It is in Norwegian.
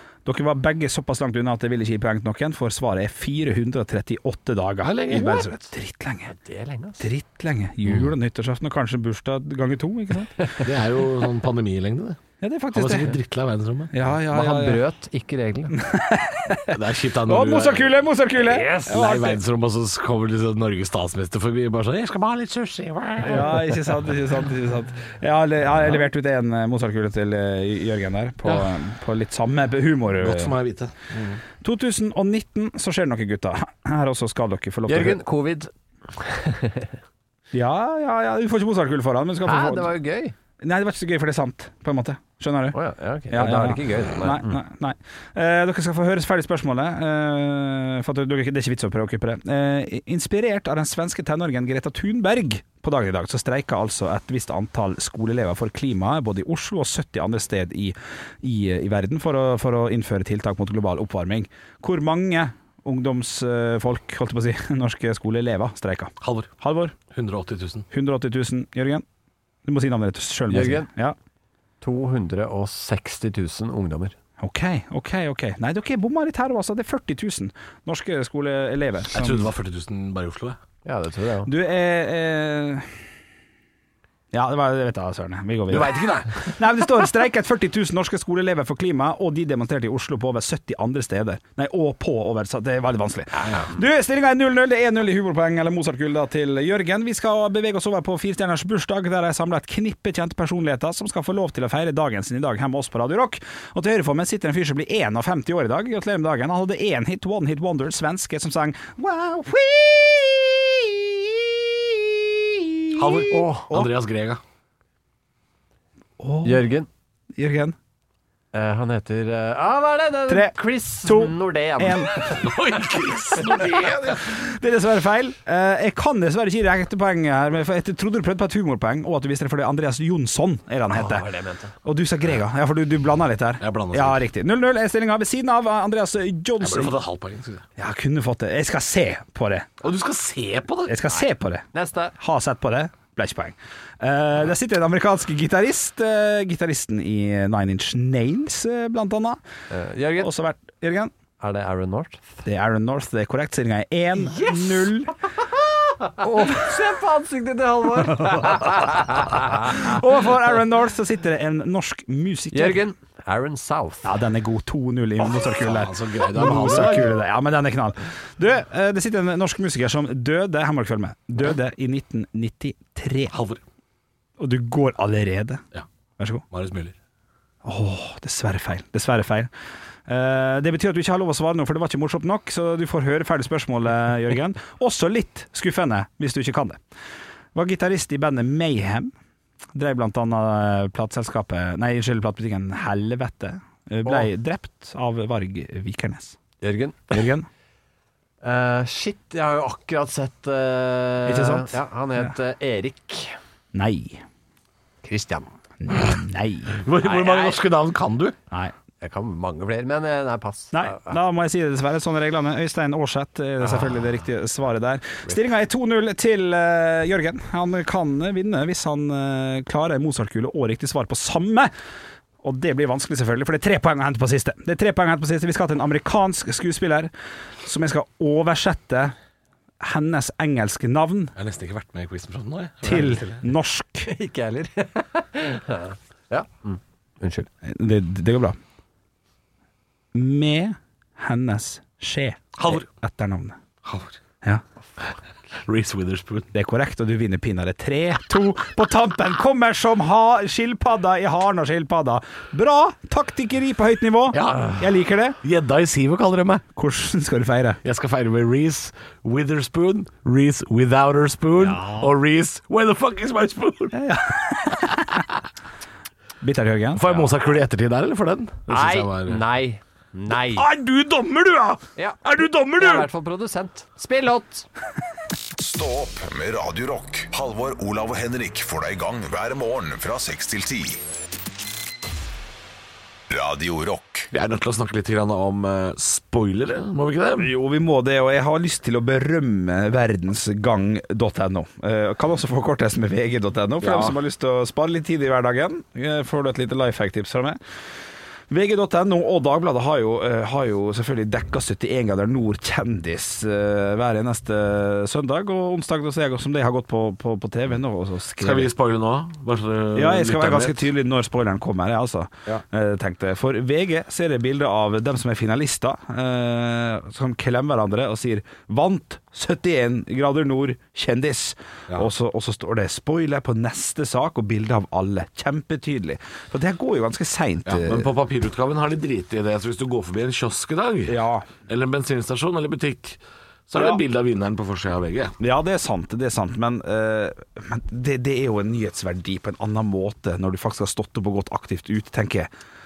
Dere var begge såpass langt unna at jeg ville ikke gi poeng til noen, for svaret er 438 dager. er lenge. i verdensrommet. Drittlenge. Det er lenge, altså. Drittlenge. Jul Mm. og nyttårsaften og kanskje bursdag ganger to, ikke sant? Det er jo sånn pandemilengde, det. Ja, det er Han faktisk var sikkert det. drittlei av verdensrommet. Ja, ja, Men ja. han ja. brøt ikke reglene. Det er kjipt Å, da når du er Mozart-kule, Mozart-kule! lei verdensrommet, og så kommer liksom Norges statsminister forbi bare sånn 'Jeg skal bare ha litt sushi'. Ja, ikke sant, ikke sant. ikke sant Jeg har, le- jeg har levert ut en eh, Mozart-kule til eh, Jørgen der, på, på litt samme humor. Godt for meg å vite. 2019 så skjer det noe, gutter. Her også skal dere få lov til å Jørgen, covid. Ja, ja, ja. Du får ikke Mozart-kule foran, men du skal få Hæ, det var jo gøy. Nei, det var ikke så gøy, for det er sant, på en måte. Skjønner du? Å ja, ja, ok. Ja, Da ja, er det ikke gøy. Nei. Nei, nei, nei. Eh, dere skal få høre ferdig spørsmålet. eh, for at dere, det er ikke vits å prøve å kuppe det. Eh, inspirert av den svenske tenåringen Greta Thunberg på dagen i dag, så streika altså et visst antall skoleelever for klimaet, både i Oslo og 70 andre sted i, i, i verden, for å, for å innføre tiltak mot global oppvarming. Hvor mange ungdomsfolk, holdt jeg på å si, norske skoleelever, streika. Halvor. Halvor, 180 000. 180 000. Jørgen? Du må si navnet ditt sjøl. Jørgen. Ja. 260 000 ungdommer. OK, OK. ok Nei, dere bomma litt her òg, altså. Det er 40 000 norske skoleelever. som- Jeg trodde det var 40 000 bare i Oslo. Jeg. Ja, det tror jeg òg. Du er eh... Ja, det var, jeg vet da, Søren. Vi går videre. ikke, nei! Nei, men Det står streiket 40 000 norske skoleelever for klima, og de demonstrerte i Oslo på over 70 andre steder. Nei, og på over så Det er veldig vanskelig. Du, Stillinga er 0-0. Det er 1-0 i humorpoeng, eller Mozart-gull, da, til Jørgen. Vi skal bevege oss over på firestjerners bursdag, der jeg samla et knippe kjente personligheter som skal få lov til å feire dagen sin i dag hjemme med oss på Radio Rock. Og til høyre for meg sitter en fyr som blir 51 år i dag. Gratulerer med dagen. Han hadde én hit, One Hit Wonder, svenske, som sang Wow, wee. Halvor. Åh. Andreas Grega. Jørgen. Jørgen. eh, han heter eh, ah, Hva er det? det? er Tre, Chris to, Nordén. En. Det er dessverre feil. Eh, Jeg kan dessverre ikke gi deg ekte poeng her, men for jeg trodde du prøvde på et humorpoeng, og at du visste det fordi Andreas Jonsson er det han Hva var heter. det jeg mente? Og du sa Grega. Ja, for du, du blanda litt der. Jeg blandet ja, litt. riktig. 0-0 er stillinga ved siden av eh, Andreas Jeg burde Johnson. fått et halvt poeng. skulle jeg. Ja, kunne fått det. Jeg skal se på det. Og du skal se på det! Jeg skal se på det. Neste. Har sett på det. Ble ikke poeng. Eh, der sitter en amerikansk gitarist. eh, gitaristen i Nine Inch Nails, eh, blant annet. Eh, Jørgen. Også vært Jørgen? Er det Aaron North? Det er Aaron North, det er korrekt. Stillinga er 1-0. Se på ansiktet til Halvor! Overfor Aaron North så sitter det en norsk musiker. Jørgen. Aaron South. Ja, den er god. 2-0 i motorkule der. faen, så gøy. Det er med Motorkule der. Ja, men den er knall. Du, eh, det sitter en norsk musiker som døde Her må dere følge med. Døde i 1993. Halvor. Og du går allerede. Ja. Vær så god. Marius Müller. Åh, dessverre feil. Dessverre feil. Eh, det betyr at du ikke har lov å svare nå, for det var ikke morsomt nok, så du får høre ferdig spørsmålet, Jørgen. Også litt skuffende, hvis du ikke kan det. Var gitarist i bandet Mayhem. Drev blant annet eh, plateselskapet Nei, unnskyld, platebutikken Helvete. Eh, Ble drept av Varg Vikernes. Jørgen. Jørgen? Eh, shit, jeg har jo akkurat sett eh, Ikke sant? Ja, han het eh, Erik. Nei. Christian. Nei. Hvor, Nei, hvor mange nei. norske navn kan du? Nei. Jeg kan mange flere, men eh, nei, pass. Nei, Ja, da må jeg si det dessverre. Sånn er reglene. Øystein Aarseth er selvfølgelig det riktige svaret der. Stillinga er 2-0 til eh, Jørgen. Han kan vinne hvis han eh, klarer en Mozart-kule og riktig svar på samme. Og det blir vanskelig, selvfølgelig, for det er tre poeng å hente på siste. Det er tre poeng å hente på siste Vi skal til en amerikansk skuespiller som jeg skal oversette hennes engelske navn Jeg har nesten ikke vært med i quizen nå. Jeg. til norsk. Ikke jeg heller. ja. Mm. Unnskyld. Det, det går bra. Med hennes skje. Halvor. Etternavnet. Halvor. Ja. Reece Witherspoon. Det er korrekt, og du vinner pinadø 3-2 på tampen. Kommer som ha skilpadda i haren og skilpadda. Bra taktikkeri på høyt nivå. Ja. Jeg liker det. Gjedda i sivet kaller de meg. Hvordan skal du feire? Jeg skal feire med Reece Witherspoon, Reece Without Her Spoon og Reece Where the fuck is my spoon? Bitter Jørgen. Får jeg Mozart-kule i ettertid der, eller for den? Det synes Nei, jeg var- nei, nei. Er du dommer, du, ja? Ja. Er du dommer, Jeg Ah, er i du? hvert fall produsent. Spill hot! Stå opp med Radio Rock. Halvor, Olav og Henrik får deg i gang hver morgen fra 6 til 10. Radio Rock. Vi er nødt til å snakke litt grann om eh, spoilere, må vi ikke det? Jo, vi må det, og jeg har lyst til å berømme verdensgang.no. Eh, Kan også få kortest med vg.no, for dem som har lyst til å spare litt tid i hverdagen. eh, Får du et lite lifehack-tips fra meg. VG.no og Dagbladet har jo, eh, har jo selvfølgelig dekka 71 grader nord kjendis eh, hver eneste søndag, og onsdag da ser jeg som det har gått på, på, på TV nå. Og så skrev Skal vi jeg- spoile nå? Bare så det- ja, jeg skal være lytteren ganske vet. tydelig når spoileren kommer, jeg altså. eh, tenkte jeg. For VG ser jeg bilder av dem som er finalister, eh, som klemmer hverandre og sier 'vant 71 grader nord, kjendis'. Og, så, og så står det 'spoiler på neste sak' og bilde av alle. Kjempetydelig. For det her går jo ganske seint. eh. Ja, men på papirutgaven har de driti i det, så hvis du går forbi en kiosk i dag, Ja. eller en bensinstasjon eller butikk, så er det Ja. et bilde av vinneren på forsida av VG. Ja, det er sant, det er sant, men, eh, men det, det er jo en nyhetsverdi på en annen måte når du faktisk har stått opp og gått aktivt ut, tenker jeg.